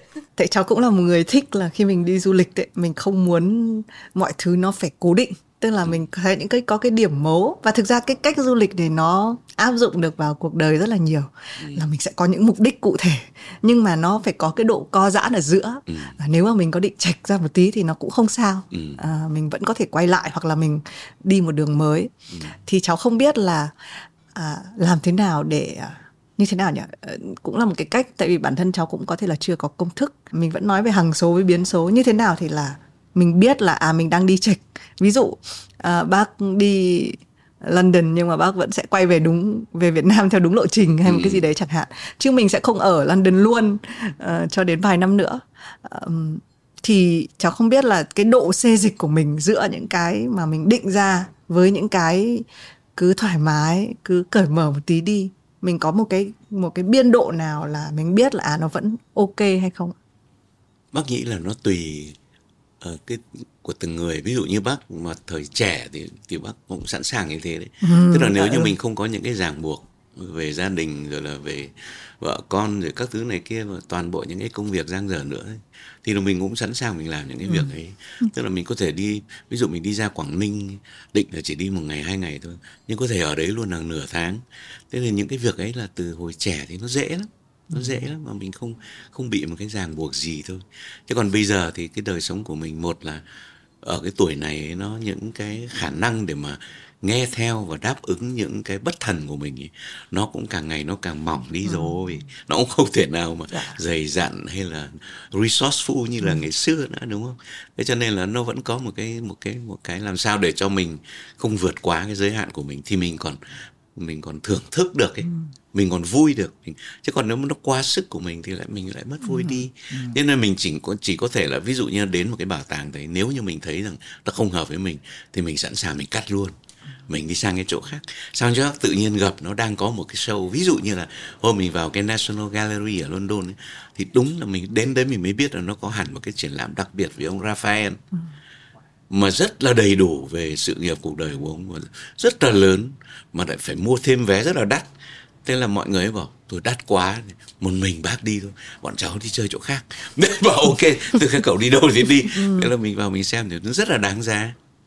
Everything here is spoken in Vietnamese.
tại cháu cũng là một người thích là khi mình đi du lịch ấy, mình không muốn mọi thứ nó phải cố định tức là mình thấy những cái có cái điểm mấu và thực ra cái cách du lịch thì nó áp dụng được vào cuộc đời rất là nhiều ừ. là mình sẽ có những mục đích cụ thể nhưng mà nó phải có cái độ co giãn ở giữa ừ. à, nếu mà mình có định chạch ra một tí thì nó cũng không sao ừ. à, mình vẫn có thể quay lại hoặc là mình đi một đường mới ừ. thì cháu không biết là à, làm thế nào để à, như thế nào nhỉ ờ, cũng là một cái cách tại vì bản thân cháu cũng có thể là chưa có công thức mình vẫn nói về hằng số với biến số như thế nào thì là mình biết là à mình đang đi chệch ví dụ à, bác đi London nhưng mà bác vẫn sẽ quay về đúng về Việt Nam theo đúng lộ trình hay một cái gì ừ. đấy chẳng hạn. Chứ mình sẽ không ở London luôn uh, cho đến vài năm nữa. Um, thì cháu không biết là cái độ xê dịch của mình giữa những cái mà mình định ra với những cái cứ thoải mái cứ cởi mở một tí đi. Mình có một cái một cái biên độ nào là mình biết là à nó vẫn ok hay không? Bác nghĩ là nó tùy uh, cái của từng người ví dụ như bác mà thời trẻ thì thì bác cũng sẵn sàng như thế đấy ừ, tức là nếu như ừ. mình không có những cái ràng buộc về gia đình rồi là về vợ con rồi các thứ này kia và toàn bộ những cái công việc giang dở nữa ấy, thì là mình cũng sẵn sàng mình làm những cái ừ. việc ấy tức là mình có thể đi ví dụ mình đi ra quảng ninh định là chỉ đi một ngày hai ngày thôi nhưng có thể ở đấy luôn là nửa tháng thế nên những cái việc ấy là từ hồi trẻ thì nó dễ lắm nó dễ lắm mà mình không không bị một cái ràng buộc gì thôi chứ còn bây giờ thì cái đời sống của mình một là ở cái tuổi này nó những cái khả năng để mà nghe theo và đáp ứng những cái bất thần của mình ấy, nó cũng càng ngày nó càng mỏng đi ừ. rồi nó cũng không thể nào mà dạ. dày dặn hay là resourceful như là ừ. ngày xưa nữa đúng không thế cho nên là nó vẫn có một cái một cái một cái làm sao để cho mình không vượt quá cái giới hạn của mình thì mình còn mình còn thưởng thức được ấy ừ. mình còn vui được mình, chứ còn nếu mà nó quá sức của mình thì lại mình lại mất vui ừ. đi ừ. nên là mình chỉ có chỉ có thể là ví dụ như đến một cái bảo tàng đấy nếu như mình thấy rằng nó không hợp với mình thì mình sẵn sàng mình cắt luôn mình đi sang cái chỗ khác sang chỗ khác tự nhiên gặp nó đang có một cái show ví dụ như là hôm mình vào cái National Gallery ở London ấy, thì đúng là mình đến đấy mình mới biết là nó có hẳn một cái triển lãm đặc biệt với ông Raphael ừ. Mà rất là đầy đủ về sự nghiệp cuộc đời của ông. Rất là lớn mà lại phải mua thêm vé rất là đắt. Thế là mọi người bảo tôi đắt quá một mình bác đi thôi bọn cháu đi chơi chỗ khác. Bảo ok từ các cậu đi đâu thì đi. Ừ. thế là mình vào mình xem thì nó rất là đáng giá.